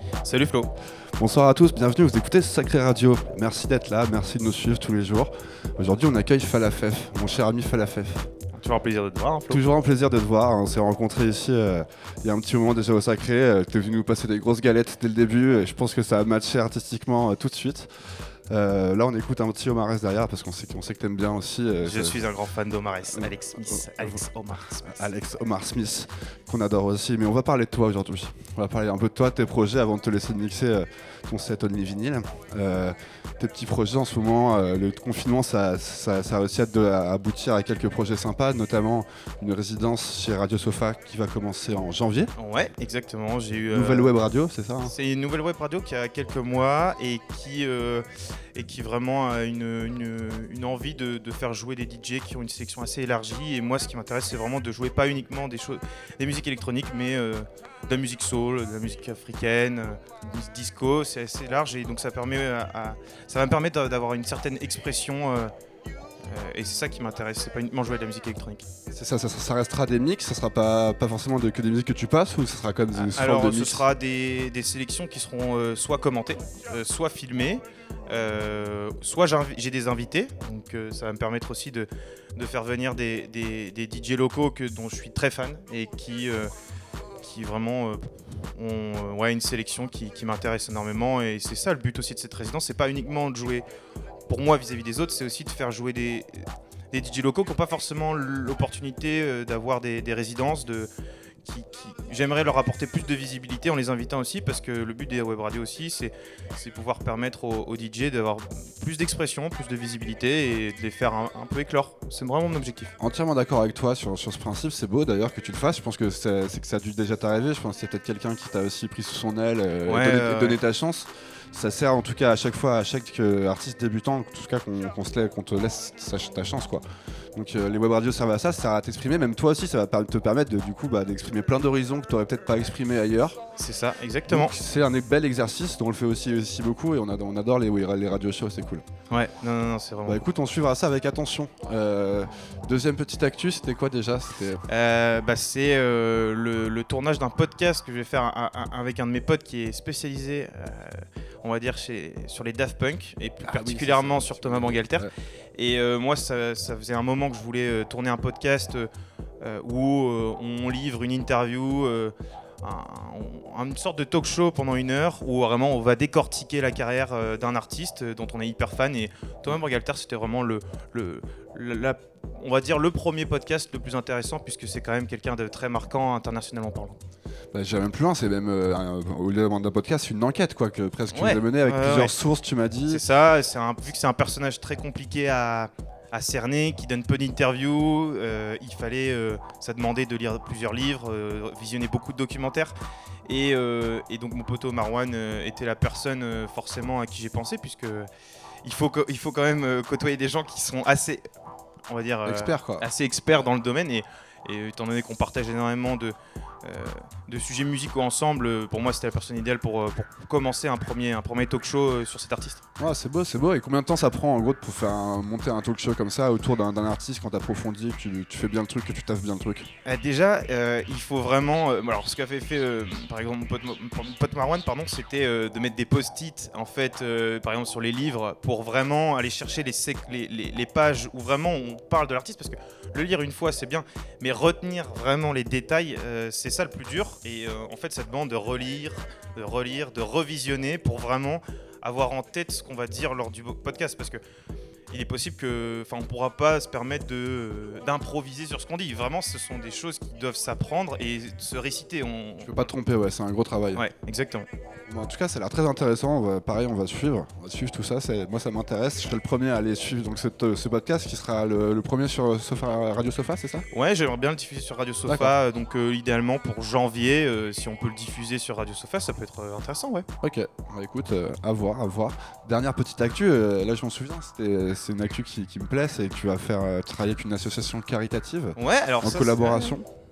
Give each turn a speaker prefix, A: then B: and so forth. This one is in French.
A: Salut Flo.
B: Bonsoir à tous, bienvenue, vous écoutez Sacré Radio. Merci d'être là, merci de nous suivre tous les jours. Aujourd'hui, on accueille Falafef, mon cher ami Falafef.
A: Toujours un plaisir de te voir, hein, Flo.
B: Toujours un plaisir de te voir. On s'est rencontrés ici euh, il y a un petit moment déjà au Sacré. Euh, tu es venu nous passer des grosses galettes dès le début et je pense que ça a matché artistiquement euh, tout de suite. Euh, là, on écoute un petit Omares derrière parce qu'on sait, qu'on sait que t'aimes bien aussi. euh,
A: Je suis un grand fan d'Omares,
B: Euh,
A: Alex Smith. Alex Omar Smith.
B: Alex Omar Smith, qu'on adore aussi. Mais on va parler de toi aujourd'hui. On va parler un peu de toi, de tes projets, avant de te laisser mixer ton set Only Vinyl. Tes petits projets en ce moment, le confinement, ça, ça, ça a réussi à, à aboutir à quelques projets sympas, notamment une résidence chez Radio Sofa qui va commencer en janvier.
A: Ouais, exactement. J'ai eu.
B: Nouvelle web radio, c'est ça hein?
A: C'est une nouvelle web radio qui a quelques mois et qui, euh, et qui vraiment a une, une, une envie de, de faire jouer des DJ qui ont une sélection assez élargie. Et moi, ce qui m'intéresse, c'est vraiment de jouer pas uniquement des, choses, des musiques électroniques, mais euh, de la musique soul, de la musique africaine, euh, dis- disco. C'est assez large et donc ça, permet à- à- ça va me permettre d'avoir une certaine expression. euh, euh, et c'est ça qui m'intéresse, c'est pas uniquement jouer de la musique électronique.
B: C'est ça, ça, ça restera des mix, ça sera pas, pas forcément de- que des musiques que tu passes ou ça sera comme une forme
A: Alors,
B: de
A: ce
B: mix?
A: sera des, des sélections qui seront euh, soit commentées, euh, soit filmées, euh, soit j'ai des invités. Donc, euh, ça va me permettre aussi de, faire venir des, DJ locaux que, dont je suis très fan et qui, euh, vraiment ont une sélection qui, m'intéresse énormément. Et c'est ça le but aussi de cette résidence c'est pas uniquement de jouer pour moi vis-à-vis des autres, c'est aussi de faire jouer des, DJ locaux qui n'ont pas forcément l'opportunité d'avoir des, des résidences, de, qui, qui- j'aimerais leur apporter plus de visibilité en les invitant aussi parce que le but des web radios aussi c'est c'est pouvoir permettre aux, aux DJ d'avoir plus d'expression, plus de visibilité et de les faire un, un peu éclore. C'est vraiment mon objectif.
B: Entièrement d'accord avec toi sur, sur ce principe, c'est beau d'ailleurs que tu le fasses. Je pense que c'est c'est que ça a dû déjà t'arriver. Je pense que c'est peut-être quelqu'un qui t'a aussi pris sous son aile euh,
A: Ouais,
B: et donné, ta chance. Ça sert en tout cas à chaque fois, à chaque euh, artiste débutant, en tout cas qu'on qu'on se lait- qu'on te laisse ta chance quoi. Donc euh, les web radios servent à ça, ça sert à t'exprimer. Même toi aussi, ça va te permettre de, du coup bah, d'exprimer plein d'horizons que tu aurais peut-être pas exprimé ailleurs.
A: C'est ça, exactement.
B: C'est un bel exercice dont on le fait aussi, aussi beaucoup et on, adore- on adore les, les radios shows, c'est cool.
A: Ouais, non, non, non, c'est vraiment.
B: Bah écoute, on suivra ça avec attention. Euh, deuxième petite actu, c'était quoi déjà? C'était
A: Euh, bah, c'est le, le tournage d'un podcast que je vais faire un- un- avec un de mes potes qui est spécialisé, on va dire, chez, sur les Daft Punk et plus
B: Ah
A: particulièrement sur Thomas Bangalter.
B: Ouais.
A: Et euh, moi, ça, faisait un moment que je voulais euh, tourner un podcast euh, où on livre une interview. un- une sorte de talk show pendant une heure où vraiment on va décortiquer la carrière d'un artiste dont on est hyper fan et Thomas Bangalter c'était vraiment le, on va dire le premier podcast le plus intéressant puisque c'est quand même quelqu'un de très marquant internationalement parlant.
B: Bah, J'irai même plus loin, c'est même euh, au lieu d'un podcast, une enquête quoi, que presque tu
A: Ouais.
B: as menée avec plusieurs
A: ouais.
B: sources, tu m'as dit.
A: C'est ça, un, vu que c'est un personnage très compliqué à, à cerner, qui donne peu d'interviews, euh, il fallait, euh, ça demandait de lire plusieurs livres, visionner beaucoup de documentaires. Et, et donc mon poteau Marwan était la personne forcément à qui j'ai pensé, puisque il faut, il faut quand même côtoyer des gens qui sont assez, on va dire, euh,
B: Expert quoi.
A: assez experts dans le domaine. Et, et étant donné qu'on partage énormément de, de sujets musicaux ensemble, euh, pour moi c'était la personne idéale pour, euh, pour commencer un premier, un premier talk show euh, sur cet artiste.
B: Ouais, c'est beau, c'est beau. Et combien de temps ça prend en gros pour faire un- monter un talk show comme ça autour d'un d'un artiste quand t'approfondis, que tu, tu fais bien le truc, que tu taffes bien le truc?
A: Euh, déjà, euh, il faut vraiment. euh, alors, ce qu'avait fait, euh, par exemple, mon pote, mon pote Marwan, pardon, c'était euh, de mettre des post-it, en fait, euh, par exemple, sur les livres, pour vraiment aller chercher les, les, les- les pages où vraiment on parle de l'artiste, parce que le lire une fois, c'est bien, mais retenir vraiment les détails, euh, c'est ça le plus dur. Et euh, en fait, ça demande de relire, de relire, de revisionner pour vraiment avoir en tête ce qu'on va dire lors du podcast, parce que il est possible que, enfin, on pourra pas se permettre de euh, d'improviser sur ce qu'on dit. Vraiment, ce sont des choses qui doivent s'apprendre et se réciter. On...
B: Tu peux pas te tromper, ouais, c'est un gros travail.
A: Ouais, exactement.
B: Bon, en tout cas, ça a l'air très intéressant. On va- pareil, on va suivre. On va suivre tout ça. Moi, ça m'intéresse. Je serai le premier à aller suivre donc, cette- ce podcast qui sera le, le premier sur euh, Sofa- Radio Sofa, c'est ça?
A: Ouais, j'aimerais bien le diffuser sur Radio. Sofa, euh, donc euh, idéalement pour janvier, euh, si on peut le diffuser sur Radio Sofa, ça peut être intéressant, ouais.
B: Ok, bah écoute, euh, à voir, à voir. Dernière petite actu, là je m'en souviens, c'était- c'est une actu qui, qui me plaît, c'est que tu vas faire euh, travailler avec une association caritative
A: Ouais, alors
B: en
A: ça,
B: collaboration.